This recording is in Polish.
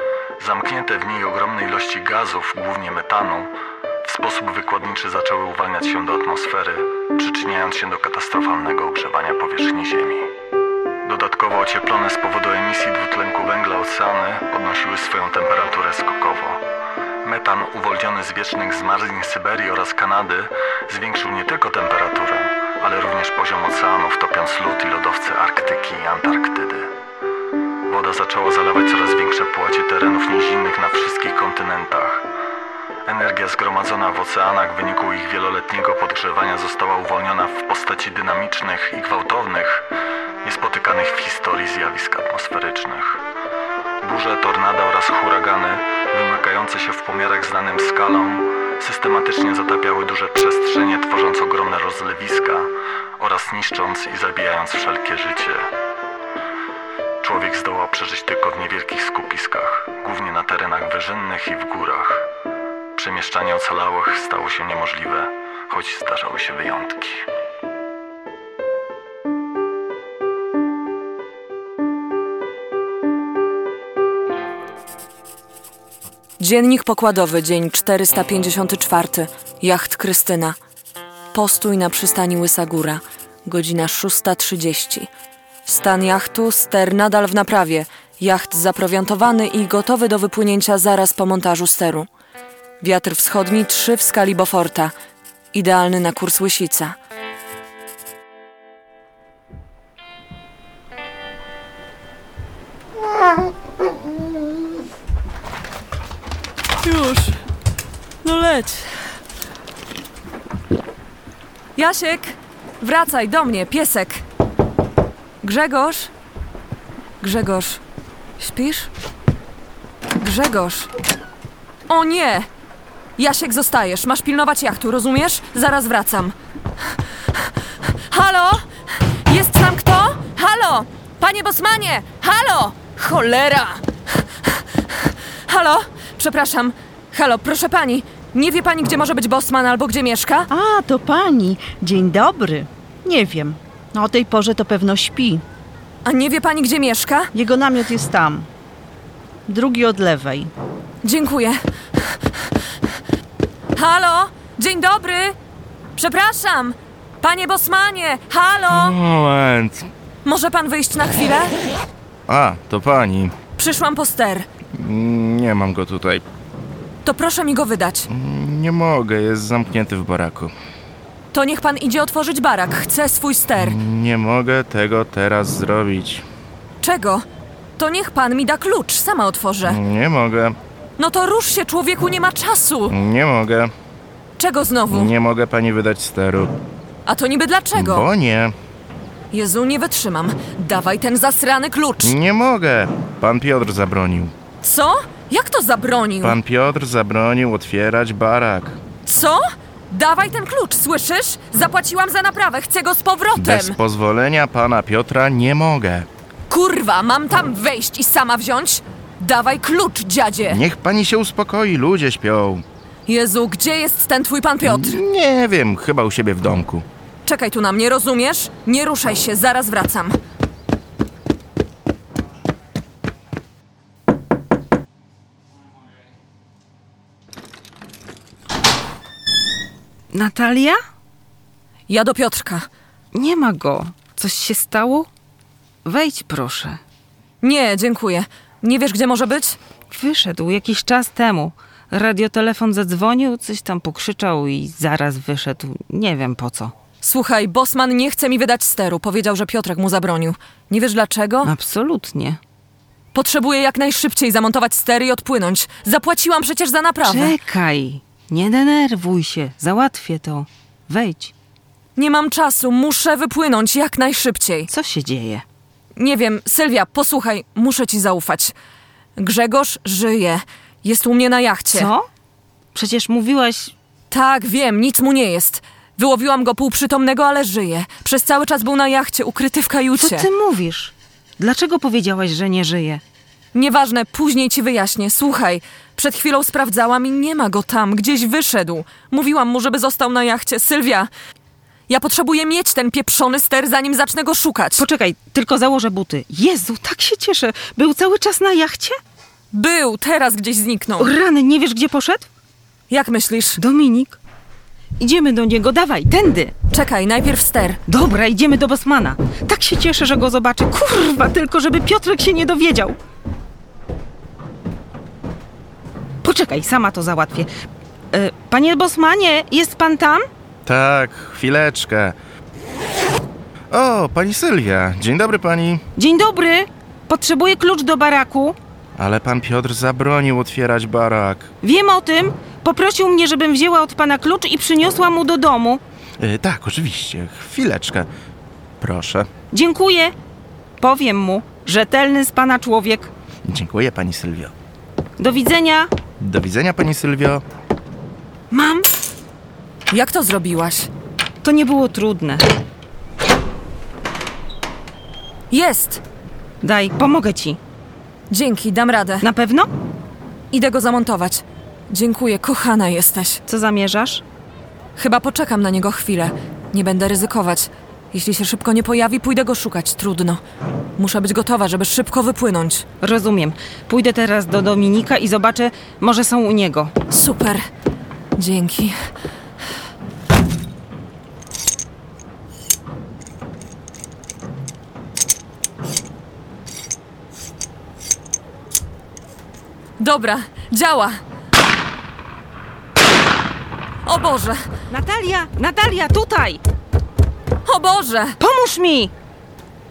Zamknięte w niej ogromne ilości gazów, głównie metanu, w sposób wykładniczy zaczęły uwalniać się do atmosfery, przyczyniając się do katastrofalnego ogrzewania powierzchni Ziemi. Dodatkowo ocieplone z powodu emisji dwutlenku węgla oceany podnosiły swoją temperaturę skokowo. Metan uwolniony z wiecznych zmarzlin Syberii oraz Kanady zwiększył nie tylko temperaturę, ale również poziom oceanów, topiąc lód i lodowce Arktyki i Antarktydy. Woda zaczęła zalewać coraz większe płacie terenów nizinnych na wszystkich kontynentach. Energia zgromadzona w oceanach w wyniku ich wieloletniego podgrzewania została uwolniona w postaci dynamicznych i gwałtownych, niespotykanych w historii zjawisk atmosferycznych. Burze, tornada oraz huragany, wymykające się w pomiarach znanym skalom, systematycznie zatapiały duże przestrzenie, tworząc ogromne rozlewiska oraz niszcząc i zabijając wszelkie życie. Człowiek zdołał przeżyć tylko w niewielkich skupiskach, głównie na terenach wyżynnych i w górach. Przemieszczanie ocalałych stało się niemożliwe, choć zdarzały się wyjątki. Dziennik pokładowy, dzień 454, jacht Krystyna. Postój na przystani Łysagóra, godzina 6.30. Stan jachtu, ster nadal w naprawie, jacht zaprowiantowany i gotowy do wypłynięcia zaraz po montażu steru. Wiatr wschodni 3 w skali Beauforta, idealny na kurs Łysica. Już. No leć. Jasiek, wracaj do mnie, piesek. Grzegorz? Grzegorz, śpisz? Grzegorz. O nie! Jasiek, zostajesz. Masz pilnować jachtu, rozumiesz? Zaraz wracam. Halo? Jest tam kto? Halo? Panie Bosmanie! Halo! Cholera! Halo? Przepraszam. Halo, proszę pani. Nie wie pani, gdzie może być Bosman albo gdzie mieszka? A, to pani. Dzień dobry. Nie wiem. No, o tej porze to pewno śpi. A nie wie pani, gdzie mieszka? Jego namiot jest tam. Drugi od lewej. Dziękuję. Halo? Dzień dobry. Przepraszam. Panie Bosmanie, halo? Moment. Może pan wyjść na chwilę? A, to pani. Przyszłam po ster. Nie mam go tutaj. To proszę mi go wydać. Nie mogę, jest zamknięty w baraku. To niech pan idzie otworzyć barak. Chcę swój ster. Nie mogę tego teraz zrobić. Czego? To niech pan mi da klucz, sama otworzę. Nie mogę, No to rusz się, człowieku, nie ma czasu. nie mogę, Czego znowu? nie mogę pani wydać steru. A to niby dlaczego? Bo nie, Jezu, nie wytrzymam. Dawaj ten zasrany klucz. nie mogę. Pan Piotr zabronił. Co? Jak to zabronił? Pan Piotr zabronił otwierać barak. Co? Dawaj ten klucz, słyszysz? Zapłaciłam za naprawę, chcę go z powrotem. Bez pozwolenia pana Piotra nie mogę. Kurwa, mam tam wejść i sama wziąć? Dawaj klucz, dziadzie. Niech pani się uspokoi, ludzie śpią. Jezu, gdzie jest ten twój pan Piotr? Nie wiem, chyba u siebie w domku. Czekaj tu na mnie, rozumiesz? Nie ruszaj się, zaraz wracam. Natalia? Ja do Piotrka. Nie ma go. Coś się stało? Wejdź proszę. Nie, dziękuję. Nie wiesz, gdzie może być? Wyszedł jakiś czas temu. Radiotelefon zadzwonił, coś tam pokrzyczał i zaraz wyszedł. Nie wiem po co. Słuchaj, Bosman nie chce mi wydać steru. Powiedział, że Piotrek mu zabronił. Nie wiesz dlaczego? Absolutnie. Potrzebuję jak najszybciej zamontować stery i odpłynąć. Zapłaciłam przecież za naprawę. Czekaj. Nie denerwuj się. Załatwię to. Wejdź. Nie mam czasu, muszę wypłynąć jak najszybciej. Co się dzieje? Nie wiem, Sylwia, posłuchaj, muszę ci zaufać. Grzegorz żyje. Jest u mnie na jachcie. Co? Przecież mówiłaś... Tak, wiem, nic mu nie jest. Wyłowiłam go półprzytomnego, ale żyje. Przez cały czas był na jachcie, ukryty w Co kajucie. ty mówisz? Dlaczego powiedziałaś, że nie żyje? Nieważne, później ci wyjaśnię. Słuchaj, przed chwilą sprawdzałam i nie ma go tam, gdzieś wyszedł. Mówiłam mu, żeby został na jachcie. Sylwia, ja potrzebuję mieć ten pieprzony ster, zanim zacznę go szukać. Poczekaj, tylko założę buty. Jezu, tak się cieszę. Był cały czas na jachcie? Był, teraz gdzieś zniknął. O, rany, nie wiesz gdzie poszedł? Jak myślisz? Dominik. Idziemy do niego, dawaj, tędy. Czekaj, najpierw ster. Dobra, idziemy do Bosmana. Tak się cieszę, że go zobaczę. Kurwa, tylko żeby Piotrek się nie dowiedział. Poczekaj, sama to załatwię. E, panie Bosmanie, jest pan tam? Tak, chwileczkę. O, pani Sylwia. Dzień dobry pani. Dzień dobry. Potrzebuję klucz do baraku. Ale pan Piotr zabronił otwierać barak. Wiem o tym. Poprosił mnie, żebym wzięła od pana klucz i przyniosła mu do domu. Y, tak, oczywiście. Chwileczkę. Proszę. Dziękuję. Powiem mu. Rzetelny z pana człowiek. Dziękuję pani Sylwio. Do widzenia. Do widzenia pani Sylwio. Mam. Jak to zrobiłaś? To nie było trudne. Jest! Daj, pomogę ci. Dzięki, dam radę. Na pewno? Idę go zamontować. Dziękuję, kochana jesteś. Co zamierzasz? Chyba poczekam na niego chwilę. Nie będę ryzykować. Jeśli się szybko nie pojawi, pójdę go szukać. Trudno. Muszę być gotowa, żeby szybko wypłynąć. Rozumiem. Pójdę teraz do Dominika i zobaczę, może są u niego. Super. Dzięki. Dobra, działa. O Boże, Natalia! Natalia, tutaj! o Boże! Pomóż mi!